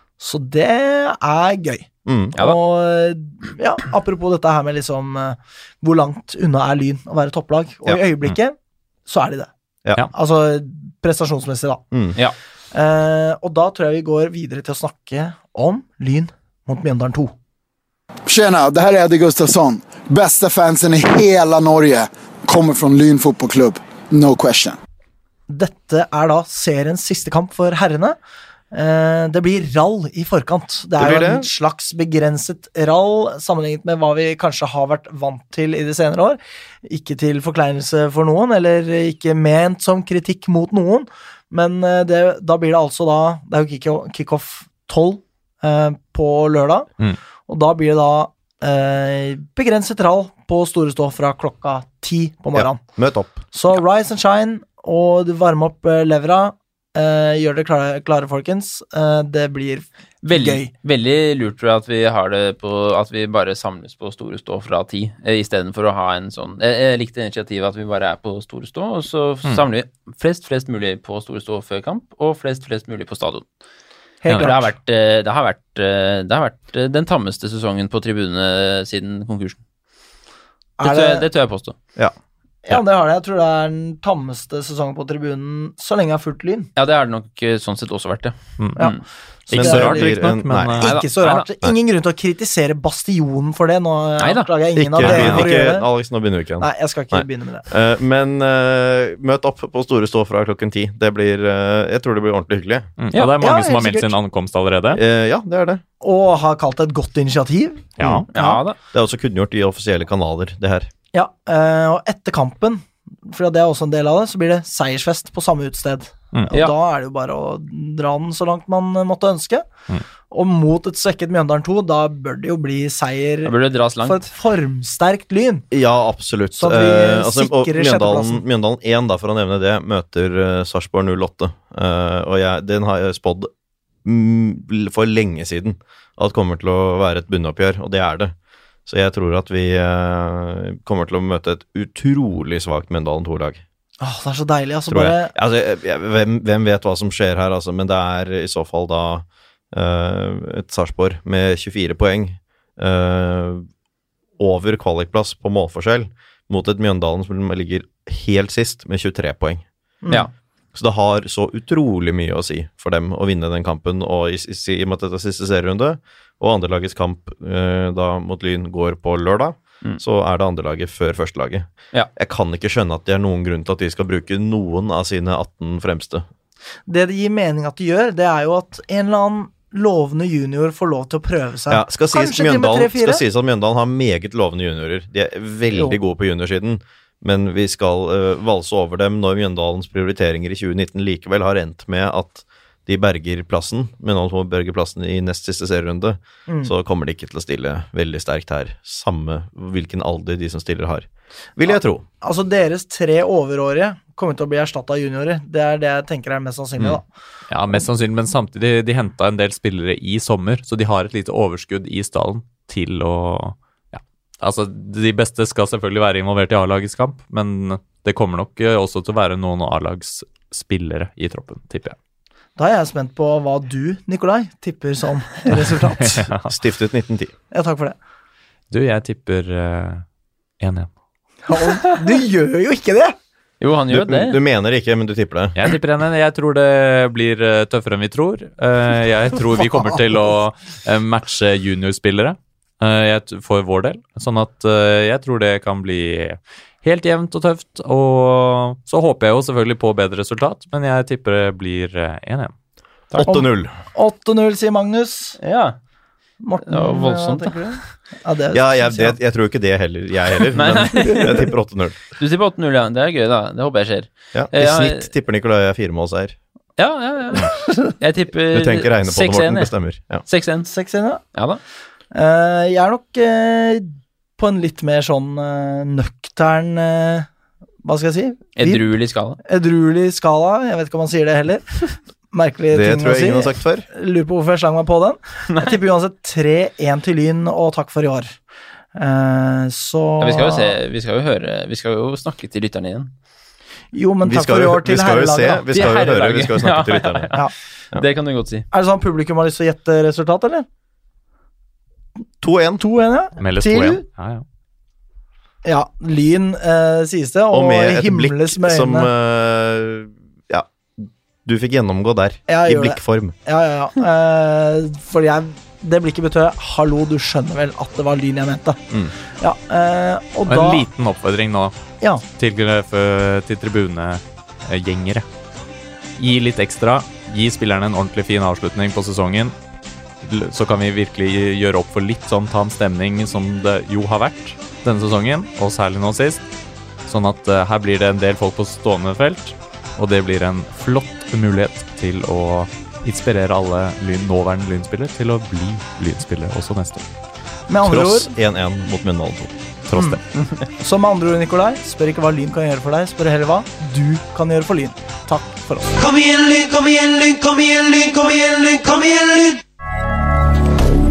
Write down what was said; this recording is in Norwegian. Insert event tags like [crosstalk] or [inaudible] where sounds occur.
Så det er gøy. Mm. Ja da. og eh, ja, apropos dette her med liksom eh, Hvor langt unna er Lyn å være topplag? Og Ja. i øyeblikket så er de det. Ja. Ja. Altså prestasjonsmessig, da. Mm. Eh, og da tror jeg vi går videre til å snakke om Lyn mot Mjøndalen 2. Tjena, det här är Eddie Gustafsson. Bästa fansen i hela Norge. Kommer från Lyn fotbollklubb. No question. Dette er da seriens siste kamp for herrene. Eh, det blir rall i forkant. Det er Det jo blir en det. slags begrenset rall sammenlignet med hva vi kanskje har vært vant til i de senere år. Ikke til forkleinelse for noen, eller ikke ment som kritikk mot noen, men eh, det, da blir det altså da Det er jo kicko- kickoff 12 eh, på lørdag, Mm. og da blir det da eh, begrenset rall på Store Stå fra klokka ti på Ja. morgenen. Møt opp. Så rise and shine, og du varmer opp eh, levra. Eh, gjør dere klare, klare folkens. Eh, det blir Veldig, Gøy. veldig lurt tror jeg at vi har det på At vi bare samles på Store Stå fra ti, eh, istedenfor å ha en sånn Jeg, jeg likte initiativet at vi bare er på Store Stå, og så Mm. samler vi flest flest mulig på Store Stå før kamp, og flest flest mulig på stadion. helt For det har klart. vært, eh, det har vært, eh, det har vært eh, den tammeste sesongen på tribunene siden konkursen. Det Er tør, jeg- det, det tør jeg påstå. ja, det har det. Jeg tror det er den tammeste sesongen på tribunen så lenge jeg har fulgt Lyn. Ja, det har det nok eh, sånn sett også vært, ja. Mm. Ja. Mm. Så Ikke det så er rart, veldig- blir en- riktignok, men nei. eh, Ikke så Neida. rart. Ingen grunn til å kritisere Bastionen for det. Nå Nei da. anklager jeg Ikke, ingen av dere for å ikke, gjøre det. Alex, nå begynner vi ikke igjen. Nei, jeg skal ikke Nei. begynne med det. Eh, men eh, møt opp på Store Stå fra klokken ti. Det blir eh, Jeg tror det blir ordentlig hyggelig. mm. Ja, det er Ja, mange som har helt meldt sin ankomst allerede. Eh, ja, det er det. Og har kalt det et godt initiativ. Ja. Ja da. Det er også kunngjort i offisielle kanaler, det her. Ja, eh, og etter kampen, for det er også en del av det, så blir det seiersfest på samme utsted. Mm. Og Ja. da er det jo bare å dra den så langt man eh, måtte ønske. Mm. Og mot et svekket Mjøndalen 2, da bør det jo bli seier Da burde det dras for langt. et formsterkt Lyn. Ja, absolutt. Så at vi Eh, altså, og sikrer Mjøndalen, sjetteplassen. Mjøndalen 1, da, for å nevne det, møter eh, Sarpsborg 08. Eh, og jeg, den har jeg spådd mm, for lenge siden at kommer til å være et bunnoppgjør, og det er det. Så jeg tror at vi eh, kommer til å møte et utrolig svakt Mjøndalen 2-lag, Åh, det er så deilig. Altså, tror bare, jeg. Altså, jeg- jeg hvem, hvem vet hva som skjer her, altså, men det er i så fall da eh, et Sarpsborg med 24 poeng eh, over kvalikplass på målforskjell mot et Mjøndalen som ligger helt sist med 23 poeng. Mm. Ja. Så det har så utrolig mye å si for dem å vinne den kampen, og i, i, i og med at dette er siste serierunde, og andrelagets kamp eh, da mot Lyn går på lørdag, Mm. så er det andrelaget før førstelaget. Ja. Jeg kan ikke skjønne at det er noen grunn til at de skal bruke noen av sine 18 fremste. Det det gir mening at de gjør, det er jo at en eller annen lovende junior får lov til å prøve seg. Ja, skal, sies Kanskje til og med Mjøndalen, skal tre-fire. sies at Mjøndalen har meget lovende juniorer. De er veldig Jo. gode på juniorsiden, men vi skal eh, valse over dem når Mjøndalens prioriteringer i 2019 likevel har endt med at de berger plassen, men nå må berge plassen i nest siste serierunde, Mm. så kommer de ikke til å stille veldig sterkt her. Samme hvilken alder de som stiller har, vil jeg tro. Altså, deres tre overårige kommer til å bli erstatta av juniorer. Det er det jeg tenker er mest Mm. sannsynlig, da. Ja, mest sannsynlig, men samtidig de henta en del spillere i sommer, så de har et lite overskudd i stallen til å Ja, altså de beste skal selvfølgelig være involvert i A-lagets kamp, men det kommer nok eh, også til å være noen A-lagsspillere i troppen, tipper jeg. Da er jeg spent på hva du, Nikolai, tipper som resultat. [laughs] ja, Stiftet 1910. takk for det. Du, jeg tipper eh, 1-1. Ja, og Du gjør jo ikke det! Jo, han Du, gjør det. du mener det ikke, men du tipper det. Jeg tipper 1-1. Jeg tror det blir eh, tøffere enn vi tror. Eh, Jeg tror vi kommer til å eh, matche juniorspillere eh, jeg t- for vår del. Sånn at eh, jeg tror det kan bli helt jevnt og tøft. Og så håper jeg jo selvfølgelig på bedre resultat, men jeg tipper det blir eh, 1-1. 8-0. 8-0, sier Magnus. Ja. Morten, Det var voldsomt, hva tenker du? Ja, det Ja, jeg, synes det, jeg tror ikke det heller, jeg heller, men jeg tipper 8-0. Du tipper 8-0, ja. Det er gøy, da. Det håper jeg skjer. Ja, Ja, I jeg- snitt tipper Nicolai er firemålseier. Ja, ja, ja. [laughs] Jeg tipper Du trenger ikke regne på det, 6-1, Morten. jeg. Bestemmer. Ja. 6-1. Seks inn, ja. Ja da. Eh, jeg er nok eh, på en litt mer sånn eh, nøktern eh, Hva skal jeg si? Vi- Edruelig skala. Edruelig skala. Jeg vet ikke om man sier det heller. [laughs] Merkelig Det ting tror jeg å ingen har si. sagt før. Lurer på hvorfor jeg slang meg på [laughs] den. Jeg tipper uansett 3-1 til Lyn, og takk for i år. Eh, så Ja, vi skal jo se, vi skal jo høre Vi skal jo snakke til lytterne igjen. Jo, men Vi takk skal, for i jo, år vi til skal jo se, herrelaget. da. vi skal jo Til høre, vi skal jo snakke til herrelaget. lytterne. Ja. Det kan du godt si. Er det sånn at publikum har lyst til å gjette resultat, eller? 2-1 2-1, ja. Meldes Til- 2-1. Ja, ja. Ja, Lyn eh, sies det, og og, med et blikk himles med som øynene. eh, Ja, du fikk gjennomgå der, Ja, gjør i det. blikkform. Ja, ja, ja. Eh, for jeg, det blikket betød 'hallo, du skjønner vel at det var lyn jeg mente'. Mm. Ja, eh, og Og en da liten oppfordring nå Ja. til, eh, til tribunegjengere. Gi litt ekstra. Gi spillerne en ordentlig fin avslutning på sesongen. L- Så kan vi virkelig gjøre opp for litt sånn tam stemning som det jo har vært denne sesongen, og særlig nå sist. Sånn at eh, her blir det en del folk på stående felt, og det blir en flott mulighet til å inspirere alle lyn, nåværende lynspillere til å bli lynspillere også neste år. Med andre Tross ord, Mm. 1-1 mot Mjøndalen 2. Tross det. så med andre ord, Nikolai, spør ikke hva lyn kan gjøre for deg, spør heller hva du kan gjøre for lyn. Takk for oss. Kom igjen, Lyn, kom igjen, Lyn, kom igjen, Lyn, kom igjen, Lyn, kom igjen, Lyn!